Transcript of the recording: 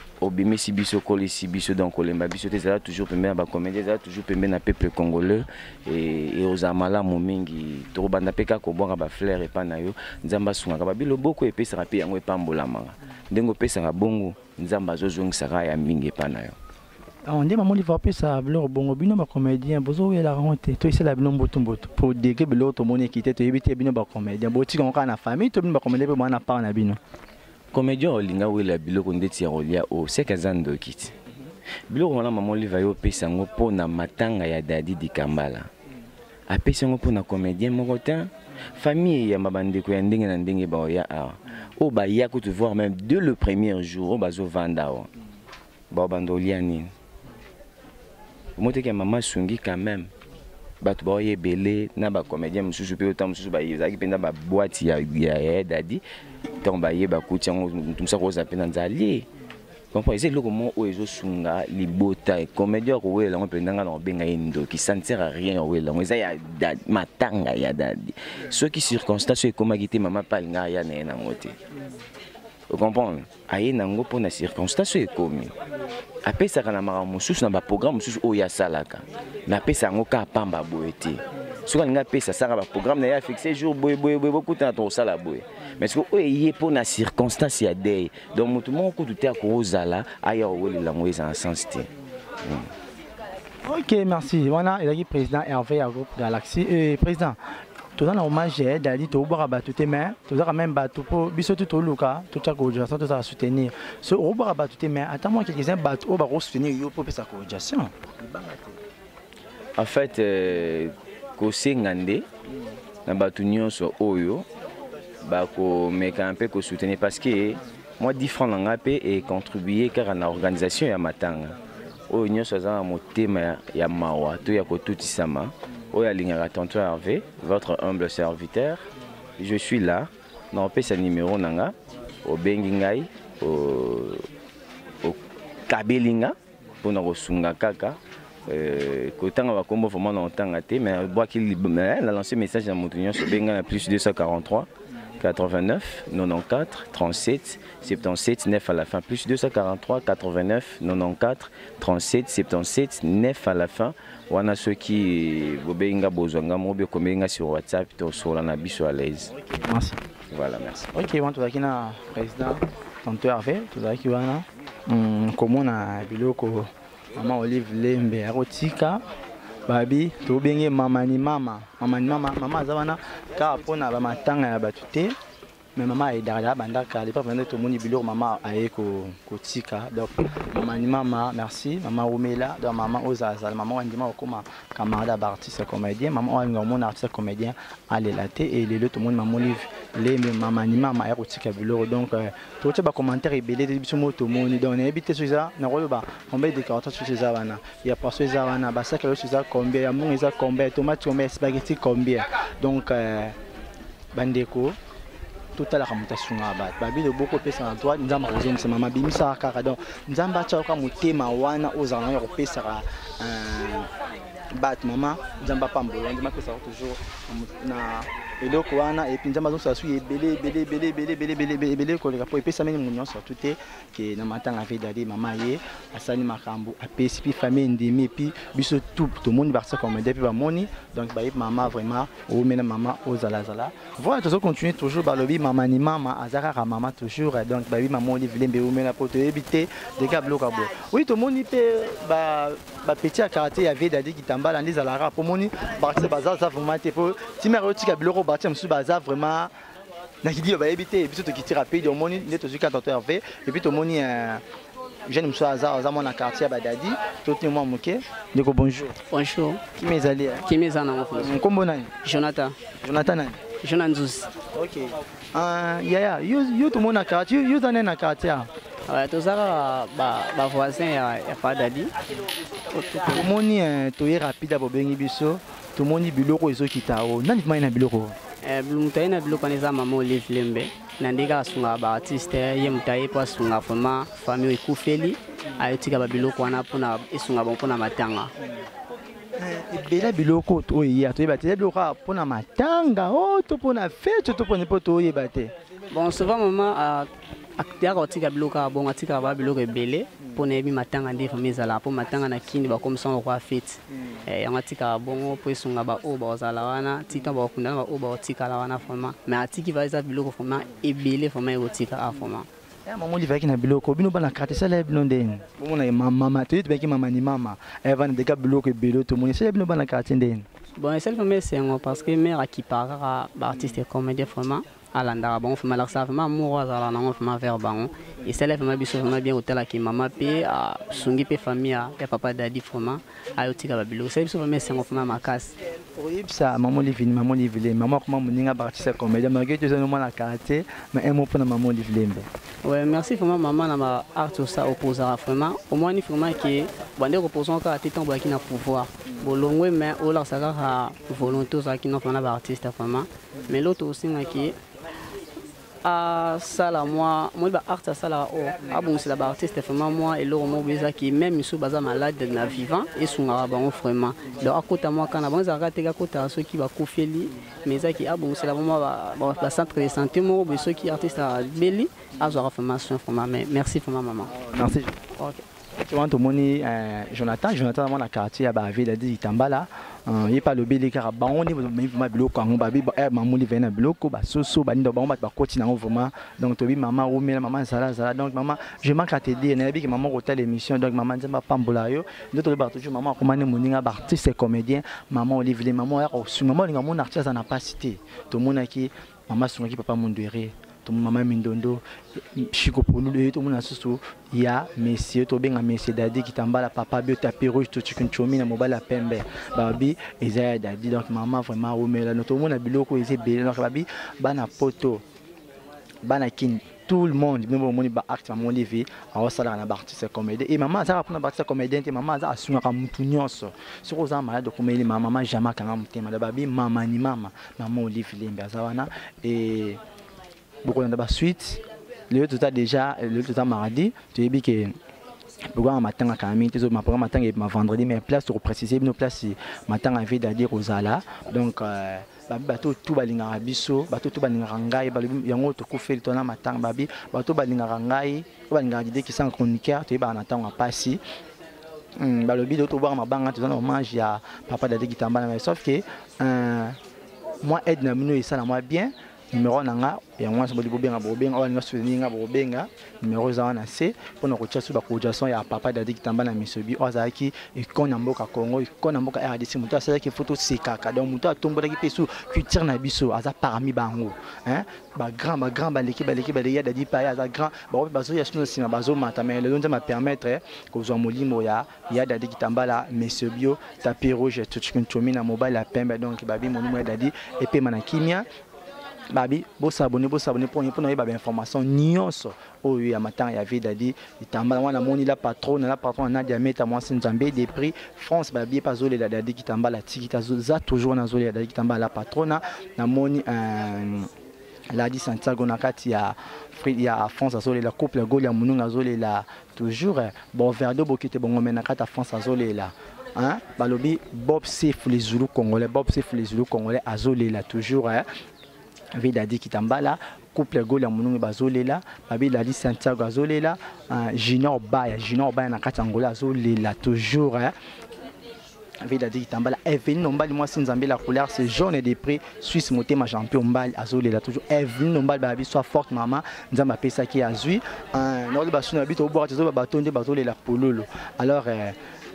obimisi biso okolisi biso donc kolemba biso te ezala toujours pembe na bacomédien ezala toujours pembe na peuple congolais. Ozala malamu mingi tokobanda mpe kaka kobwaka baflaire epa na yo. Nzambe asungaka babiloboko epesaka mpe yango epambolamaka ndenge opesaka bongo nzambe azozongisaka ya mingi epa na yo. Alors, nde mama olive apesa biloko bongo bino bacomédien bozowelaka te to esala bino mbutumbutu po degre biloko tomoni ekite toyebi te bino bacomédien botika yango kaka na famille to bino bacomédien mpe mwana na part na bino comédien olinga wela biloko ndeti ya kolia o seke aza ndoki te biloko wana mama olive ayo opesa yango mpo na matanga ya dadi dikambala apesi yango mpo na comédien moko te. Famille eyamba bandeko ya ndenge na ndenge baoya awa. Oyo baya kutu voir même de le premier jour oyo bazovanda awa. Baobanda olia nini. Omoteki mama asungi quand même bato baoya ebele na bacomédien mosusu mpe ota mosusu bazalaki mpenza babwati ya dadi. Ntango baye bakuti yango motu mosusu akozala mpe na nzali comprend eza eloko moko oyo ezosunga libota. Comédien akowelela ça ne sert à rien matanga ya dadi. Soki circonstance na ocomprendre aye nango mpo na circonstance oyo ekomi apesaka na makambo mosusu na baprogramme mosusu oyo asalaka me apesa yango kaka pamba boye te soki alingi apesa asalaka baprogramme na ye afixe jour boye boye boye bokutana tokosala boye mais soki oyo eye circonstance ya donc moko kutu te akozala aya na sens te ok merci. Wana ezalaki président hervé ya groupe président toza na hommage ya dadi tobwaka bato te mais tozaka même bato mpo biso te toluka totia coordination tozaka soutenir. So okobwaka bato te mais ata mwa quelques-uns bato oyo bakosoutenir yo mpo opesa coordination en fait euh, kosenga nde na bato nyonso oyo bakomeka mpe kosoutenir parce que mwa 10 franc na ngai mpe econtribue kaka na organisation ya matanga. Oyo nyonso aza na motema ya- ya mawa to ya kotutisama hervé votre humble serviteur. Je suis là. Na opesa numero na nga obengi ngai o- okabeli nga mpona kosunga kaka. Euh, kotanga bakombo vraiment otanga te mais bwaki na lancé message moto nyonso obenga na plus 243 89 94 37 77 9 à la fin plus 243 89 94 37 77 9 à la fin. Wana soki bobenga bozwa nga mo bokomenga sur whatsapp tosola na biso à l'aise. Merci. Voilà merci. Ok wana na président tonto hervé tozalaki wana. Mm, komona biloko mama olive lembe akotika babi tobenge mamani mama. Mamani mama mama aza wana kaka mpona bamatanga ya bato te me mama ayedaka abandaka lepa pende tomoni biloko mama aye ko- kotika donc mama merci. Mama romela donc mama oyo azala mama oyo andima kokóma camarade ya baartiste comédien. Mama oyo alinga komona artiste comédien alela te e lelo tomoni mama olive lembe mama aya kotika biloko donc euh, tokotia bacommentaire ebele te biso moko tomoni donc nayebi te so eza nakoloba combien de carton so eza wana. Ya poisson eza wana. Basaki oso eza combien? Ya mbongo eza combien? Tomate combien spaghetti combien? Donc euh, bandeko totalaka moto asungaka bato. Babi loboko opesa na droit nzambe akozongisama mabimisaka kaka. Donc nzambe atiaka motema wana ozala nango ya kopesaka euh, bato mama nzambe apambola nzambe apesaka toujours. Na eloko wana epuis nzambe azosala su ebele ebele ebele ebele ebele ebele ebele ebele koleka mpo mama ye asali makambo apesi mpi famille endemi epuis biso tu tomoni bartisa comédie mpe donc bayebi mama vraiment oomena mama ozalazala voilà tozo continue toujours balobi mama ni mama aza kaka mama toujours. Donc bayebi mama olive lembe omena mpo toyebi te deka biloko boye oui tomoni mpe bapeti ya kitambala nde ezalaka mpo moni bartise baza aza vraiment te. Mpo timere otika biloko bartise mosusu baza vraiment nakidi bayebi te. Biso tokiti rapide omoni nde tozwi ka docteur herve epuis tomoni jeune mosusu aza aza mwana quartier ya badadi totini mwa moke. Ndeko bonjour. Bonjour. Kimi ezali kimi eza nango nkombo nani? Jonathan. Jonathan nani? Jona nzuzi. Ok. Yaya yo quartier yo oza nani na quartier toza kaka bavoisin ya, padadi tomoni toye rapide bobengi biso. Tomoni biloko ezokita o nani mai na biloko moto aye na biloko wana eza mama olive lembe. Na ndenge asungaka baartiste ye moto aye mpo asunga vraimen famille ekufeli. Ayotika babiloko wana mpona esunga bango mpona matanga. Ebele biloko oyo eya toyeba te. Eza biloko kaka mpona matanga. O to mpona fete to mpona mpo toyeba te. Bon souvent mama ateyaka kotika biloko kaka bongo atikaka ba biloko ebele mpo nayebi matanga nde vraimen ezalaka mpo matanga na kini bakomisanga lokwa fete yango atikaka bongo mpo esunga baoyo bakozala wana tika bakokundana baoyo bakotikala wana vraimen mais atiki va eza biloko vraimen ebele vraimen ekotikaka vraimen mama olivaki na biloko bino bana karte esala bino ndeni? Bomona mama toyei tobaki mama ni mama. Evana deka biloko ebele tomoni esala bino bana karte ndeni? Bon esali vraimen esengo parce que mare akipaka kaka baartiste comédien vraimen bango alakisaka vraimen amour azala nango vraimen vers bango biso bien mama mpe asungi mpe famille ya papa dadi ayotika babiloko biso vraimen esengo vraimen makasi oyebisa mama mama olivile mama akoma moninga baartiste ya comédien malgré to eza no mwana karte mais un mot mpona mama olive lembe Ouais, merci vraiment maman na ma art ça opposera vraiment. Au moins ni vraiment que bande reposons ka tétan boaki na pouvoir. Bolongwe mais o la saka ha volonté ça qui na ba artiste vraiment. Mais l'autre aussi na qui a sala mwa moyibi aarte asala o oh. ah abongisela baartiste vraimen mwa eloko moko boye ezaki meme misu baza malade na vivant esungaka bango hein, vraiment. Donc akota mwa kana bango ezalaka te kakotaka soki bakufeli mais ezaki abongisela ah bamwa bacentre de santé moko boye soki artiste abeli ah, azwaka vraiment soin vraiment. Mais merci vraiment maman. Merci wana tomoni jonathan jonathan mwana quartier ya bavile adi itambala ye mpe alobeli kaka bango nde bamei vraimen biloko yango babi mamoli vai na biloko basoso baninda bango bato bakoti nango vraiment. Donc tobi mama omela mama zalazala donc mama je manque à dire nayebi ke mama kotala émission donc mama nzambe apambola yo nde tolobaka toujours baartiste comédien. Artiste na tomona mama mindondo chiko polulu oyo tomona susu ya monsieur tobenga monsieur dadi kitambala papa bio tapi rouge totiki nchomi na mobali ya pembe. Babi eza ya dadi donc mama vraiment omela no tomona biloko eza ebele donc babi bana poto bana kini tout le monde bino bomoni baacte mama olive aosalaka na baartiste comédien. E mama azalaka mpona baartiste comédien te mama aza asungaka mutu nyonso. Soki oza malade okomeli mama mama jamais akanga motema. Da babi mama ni mama mama olive lembe aza wana e bokolanda basuite lelo toza déjà lelo toza mardi toyebi ke programme matanga kaka mingi te so maprogramme matanga ebima vendredi mais place tokoprécise bino place matanga evede adi kozala donc babi bato tu balingaka biso bato tu balingaka ngai balobi yango tokufeli tona matanga babi bato balingaka ngai o balingaka didekisanga chroniqueur toyebaka na ntango ya mpasi balobi do tobwaka mabanga toza na hommage ya papa dadi kitambala mais sauf que mwa aide na bino esala mwa bien numéro na nga yango nyonso bobenga bobenga oyo alinga souvenir nga bobenga. Numéro eza wana se mpona kotia so bacoordination ya papa dadi kitamba na misobi oyo azalaki ekon na mboka congo mboka rdc donc so culture na biso aza parmi bango bagrand bagrand dadi aza grand. Bango mpe bazoya sino nsima bazomata. Mais lelo nzambe apermettre kozwa molimo ya ya dadi kitambala monsieur bio tapi rouge tuchikinchomi na mobali ya pembe. Donc dadi epema na kimia babi bosabone bosabone mpo mpona oyeba bainformation nyonso oyo ya matanga ya vie dadi litambala wana namoni la patron la patron na diamètre mwasi nzambe des prix. France babi mpe azolela dadi kitambala tiki za toujours wana azolela dadi kitambala la patrona namoni ladi santiago na kati ya ya france azolela couple ya goli ya monunga azolela toujours. Bon verdo bokite bongo me na kati ya france azolela hein, balobi bob sef les zoulous congolais bob sef les zoulous congolais azolela toujours hein. Vedadi kitambala couple gol ya monongo bazolela babelali santiago azolela uh, junior baya junior baya na kati ya ngolo azolela toujours hein. vedadi kitambala eveline ombali mwasi nzambe la couleur c'est jaune de prix. Suisse motema champion mbali azolela toujours. Eveline ombali bayabi soit forte mama nzambe apesaki azwi uh, naoloba suni babi tobwaka tozoba bato nde bazolela pololo. Alors euh,